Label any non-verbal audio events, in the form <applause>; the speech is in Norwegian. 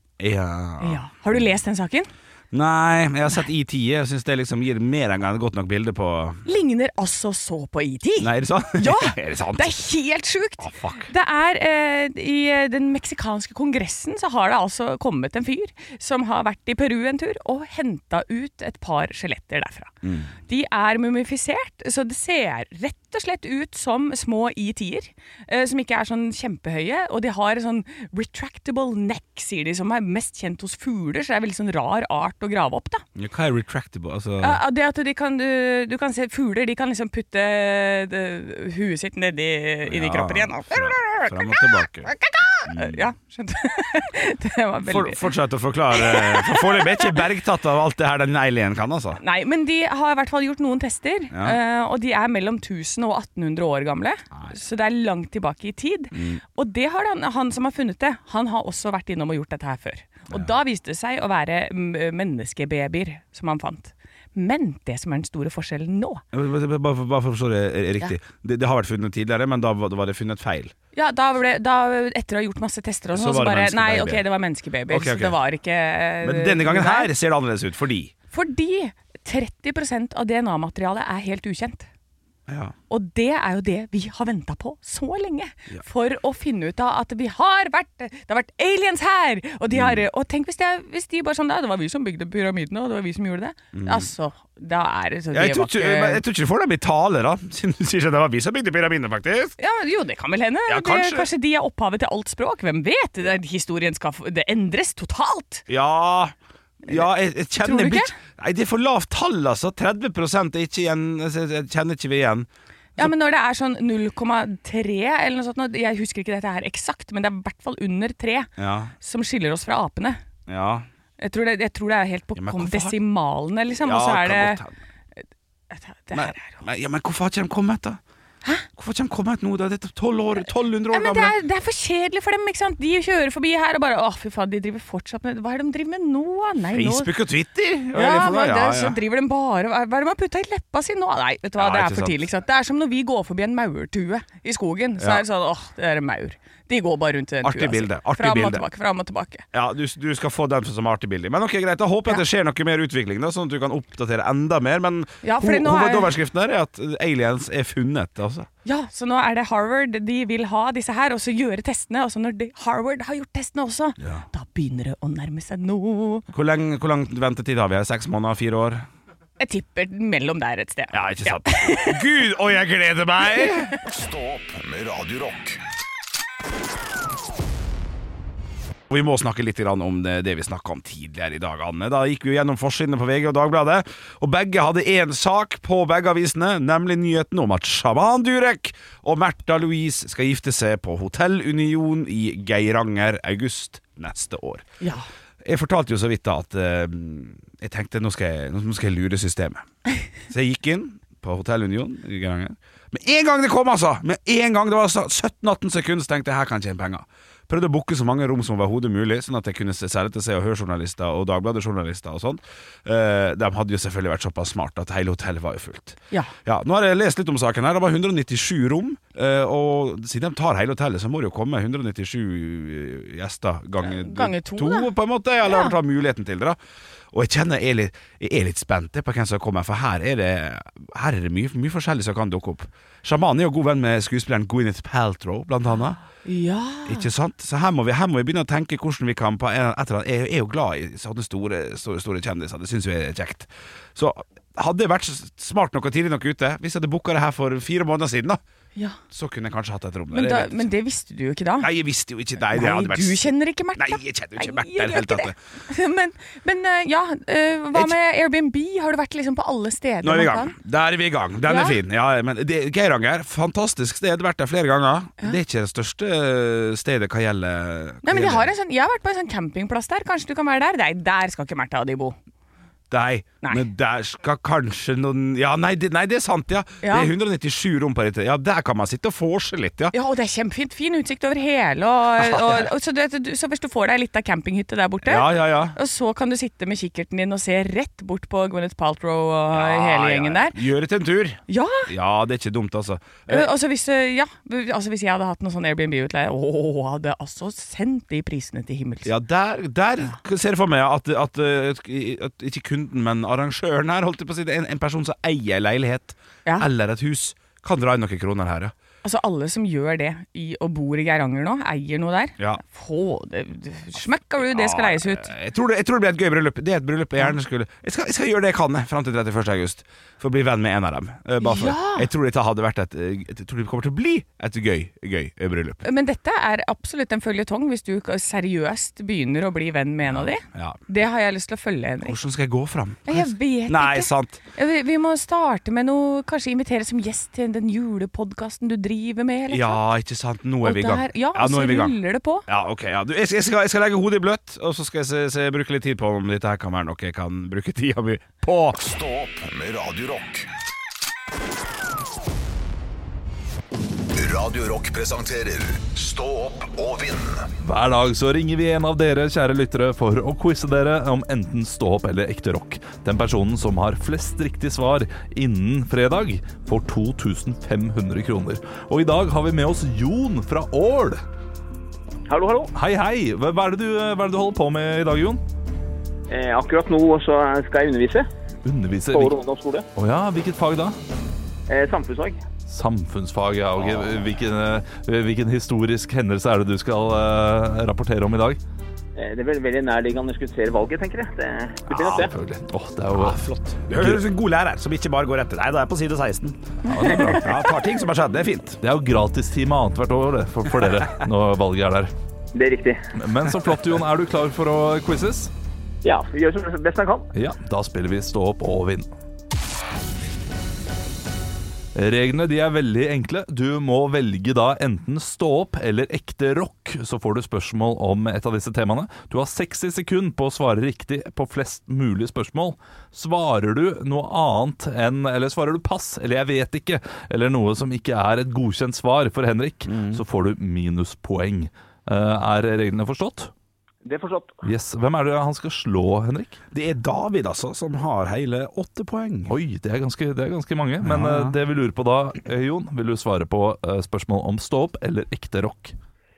Ja. Ja. Har du lest den saken? Nei, jeg har sett I10. Jeg syns det liksom gir mer enn et godt nok bilde på Ligner altså så på ET. Nei, er det sant? Ja, <laughs> er det sant? Det er helt sjukt! Ah, fuck. Det er eh, I eh, den meksikanske kongressen så har det altså kommet en fyr som har vært i Peru en tur og henta ut et par skjeletter derfra. De er mumifisert, så det ser rett og slett ut som små E-tier, eh, som ikke er sånn kjempehøye. Og de har sånn retractable neck, sier de, som er mest kjent hos fugler, så det er veldig sånn rar art å grave opp, da. Ja, Hva er retractable? Altså Ja, ja, det at de kan, du, du kan se fugler, de kan liksom putte det, huet sitt nedi inni Ja, kroppen igjen. og- fra- Fram og tilbake. Eh, Ja, skjønte. <laughs> det var veldig Mm. For, fortsett å forklare. For Foreløpig er ikke bergtatt av alt det her den alien kan, altså. Nei, men de har i hvert fall gjort noen tester, Ja. eh, og de er mellom 1000 og 1800 år gamle. Så det er langt tilbake i tid. Mm. Og det har han, han som har funnet det, han har også vært innom og gjort dette her før. Og da viste det seg å være mm, menneskebabyer som han fant. Men det som er den store forskjellen nå Bare, bare, bare for å forstå det riktig. Det, det har vært funnet tidligere, men da var da var det funnet feil. Ja, da ble, da, etter å ha gjort masse tester og Så sånn, så, var det bare Nei, ok, menneskebabyer. det var menneskebabyer. Ok, ok. Så det var ikke eh, Men denne gangen det her ser det annerledes ut, fordi Fordi 30 av DNA-materialet er helt ukjent. ja. Og det er jo det vi har venta på så lenge. For å finne ut av at vi har vært Det har vært aliens her! Og, de Mm. har, og tenk hvis, det, er- hvis de bare sånn da, Det var vi som bygde pyramidene, og det var vi som gjorde det. Altså, da er det så Mm. Jeg det tror, var ikke, ikke- men jeg tror ikke du får dem i tale, da. <laughs> Siden du sier at det var vi som bygde pyramidene, faktisk. Ja, men jo, det kan vel hende. Ja, kanskje. Det, kanskje de er opphavet til alt språk. Hvem vet? Det, er- historien skal f- det endres totalt. Ja ja, jeg, jeg kjenner Tror du ikke? bit- Nei, Det er for lavt tall, altså. 30 er ikke igjen altså, Jeg kjenner ikke vi igjen. Ja, men når det er sånn 0,3 eller noe sånt, nå, jeg husker ikke dette her eksakt, men det er i hvert fall under 3 Ja. som skiller oss fra apene. Ja. Jeg tror det, jeg tror det er helt på Ja, men kom- hvorfor har- desimalene, liksom. ja og så er det, kan godt hende. det, det men, her er jo men, ja, men hvorfor har ikke de kommet, da? Hvorfor har ikke de kommet nå, da? Dette er 12 år, 1200 ja, år men det, gamle. er, det er for kjedelig for dem. ikke sant? De kjører forbi her og bare Å, fy faen, de driver fortsatt med Hva er det de driver med nå? Nei, nå Facebook og Twitter. og ja, hele men det, fornøyd. Så driver de bare Hva hva er det man putter i leppa si nå? Nei, vet du hva, Ja, det ikke er for sant. tidlig. ikke sant? Det er som når vi går forbi en maurtue i skogen. Så Ja. er det sånn åh, det er en maur. De går bare rundt i den Artig tua. si. bilde, artig fram bilde. og tilbake, fram og tilbake. Ja, du, du skal få den som artig bilde. Men ok, greit, da håper jeg at det skjer noe mer utvikling, da, sånn at du kan oppdatere enda mer. Men Ja, for ho det nå er- hovedoverskriften her er at aliens er funnet, altså. Ja, så nå er det Harvard de vil ha disse her, og så gjøre testene. Og så når de, Harvard har gjort testene også, da begynner det å nærme seg noe. Hvor lenge, hvor lang ventetid har vi her? Seks måneder? Fire år? Jeg tipper mellom der et sted. Ja, ikke sant? <laughs> Gud, og jeg gleder <laughs> meg! Stå opp med Radio Rock. Og vi må snakke litt grann om det, det vi snakka om tidligere i dag, Anne. Da gikk vi gjennom forsidene på VG og Dagbladet, og begge hadde én sak på begge avisene, nemlig nyheten om at sjaman Durek og Märtha Louise skal gifte seg på Hotell Union i Geiranger august neste år. Ja. Jeg fortalte jo så vidt da at eh, jeg tenkte nå skal jeg, nå skal jeg lure systemet. Så jeg gikk inn på Hotell Union i Geiranger. Med en gang det kom, altså! Med en gang det var altså 17-18 sekunder, så tenkte jeg her kan jeg tjene penger. Prøvde å booke så mange rom som overhodet mulig, sånn at jeg kunne se- selge til Se og Hør-journalister og Dagbladet-journalister og sånn. Eh, de hadde jo selvfølgelig vært såpass smart at hele hotellet var jo fullt. Ja. Ja, Nå har jeg lest litt om saken. her Det var 197 rom. eh, Og siden de tar hele hotellet, så må det jo komme 197 eh, gjester ganger, Ganger to, da. på en måte. Eller ja. Ja. ta muligheten til det. da Og jeg kjenner jeg er litt, jeg er litt spent jeg, på hvem som kommer, for her er det, her er det mye, mye forskjellig som kan dukke opp. Sjamanen er jo god venn med skuespilleren Gwyneth Paltrow, blant annet. ja. Ikke sant? Så her må, vi, her må vi begynne å tenke hvordan vi kan på en, et eller annet. Jeg er jo glad i sånne store, store, store kjendiser, det syns jeg er kjekt. Så hadde jeg vært s- smart nok og tidlig nok ute, hvis jeg hadde booka det her for fire måneder siden, da, ja. så kunne jeg kanskje hatt et rom der. Men, jeg da, vet men ikke. det visste du jo ikke da. Nei, jeg visste jo ikke det. det Nei, hadde vært- du kjenner ikke Märtha. Nei, jeg kjenner jo ikke Nei, Märtha i det jeg hele gjør tatt. ikke <laughs> Men, men eh, ja, eh, hva Jeg- med Airbnb? Har du vært liksom på alle steder? Nå er vi i man gang. kan? Der er vi i gang. Den Ja. er fin. Ja, men det, Geiranger, fantastisk sted. Vært der flere ganger. Det er ikke det største øh, stedet hva gjelder hva Nei, men de gjelder- har en sånn, Jeg har vært på en sånn campingplass der. Kanskje du kan være der? Nei, der skal ikke Märtha og de bo. Nei, Nei. men der skal kanskje noen Ja, nei, det, nei, det er sant, ja. Ja. Det er 197 rom på dette. Ja, der kan man sitte og forse litt, ja. Ja, og det er kjempefint. Fin utsikt over hele. <laughs> Og, og, og, så, du, vet, du- så hvis du får deg ei lita campinghytte der borte, Ja, ja, ja. og så kan du sitte med kikkerten din og se rett bort på Gwyneth Paltrow og hele gjengen der. Gjør det til en tur. Ja! Ja, det er ikke dumt, altså. Eh, Eh, Altså hvis, eh, ja, altså hvis jeg hadde hatt noe sånn Airbnb-utleie, åh, hadde jeg altså sendt de prisene til himmels. Ja, der, der ser jeg for meg at, at, at, at ikke kunden, men arrangøren her, holdt jeg på å si, det er en, en person som eier en leilighet Ja. eller et hus, kan dra inn noen kroner her, ja. Altså alle som gjør det i, og bor i Geiranger nå, eier noe der. Ja. Få det, smekka du, det skal leies ut. Ah, Jeg tror, det, jeg tror det blir et gøy bryllup. Det er et bryllup jeg gjerne skulle Jeg skal, jeg skal gjøre det jeg kan jeg, fram til 31. august for å bli venn med en av dem. Eh, bare for. Ja. Jeg tror dette hadde vært et eh, Jeg tror det kommer til å bli et gøy, gøy eh, bryllup. Men dette er absolutt en føljetong hvis du seriøst begynner å bli venn med en av de. Ja. Det har jeg lyst til å følge, Henrik. Hvordan skal jeg gå fram? Nei, Jeg vet Nei, ikke. sant. Vi, vi må starte med noe, kanskje invitere som gjest til den julepodkasten du driver med. Eller? Ja, ikke sant. Nå Og er vi i gang. der- Ja, nå er vi i så gang. ruller det på. Ja, ok. Ja. Du, jeg, skal- jeg, skal, jeg skal legge hodet i bløt, og så skal jeg se, se, bruke litt tid på om dette her kan være noe jeg kan bruke tida mi på. Stå opp med Radio Rock. Radio Rock presenterer Stå opp og vinn. Hver dag så ringer vi en av dere, kjære lyttere, for å quize dere om enten stå-opp eller ekte rock. Den personen som har flest riktig svar innen fredag, får 2500 kroner. Og i dag har vi med oss Jon fra Ål. Hallo, hallo. Hei, hei. Hva hva er det du, hva er det du holder på med i dag, Jon? Eh, akkurat nå så skal jeg undervise Underviser på Å Åre ungdomsskole. ja, hvilket fag da? Eh, samfunnsfag. Samfunnsfag, ja. ok. Ah. Hvilken, eh, hvilken historisk hendelse er det du skal eh, rapportere om i dag? Eh, det er vel veldig nærliggende å diskutere valget, tenker jeg. Det, det blir nok det. selvfølgelig. Åh, det Ah, er jo <laughs> flott. Det høres ut som en god lærer som ikke bare går etter. Nei, da er jeg på side 16. Ja, tar ting som har skjedd. Det er fint. Det er jo gratistime annethvert år det, for, for dere når valget er der. Det er riktig. Men så flott, Jon. Er du klar for å quizes? Ja, vi gjør som best man kan. Ja, da spiller vi Stå opp og vinn. Reglene de er veldig enkle. Du må velge da enten stå opp eller ekte rock. Så får du spørsmål om et av disse temaene. Du har 60 sekunder på å svare riktig på flest mulig spørsmål. Svarer du noe annet enn Eller svarer du pass eller jeg vet ikke, eller noe som ikke er et godkjent svar for Henrik, så får du minuspoeng. Eh, Er reglene forstått? Det er forstått. Yes. Hvem er det han skal slå, Henrik? Det er David, altså, som har hele åtte poeng. Oi, det er ganske, det er ganske mange. Men eh, det vi lurer på da, eh, Jon, vil du svare på eh, spørsmål om stå-opp eller ekte rock?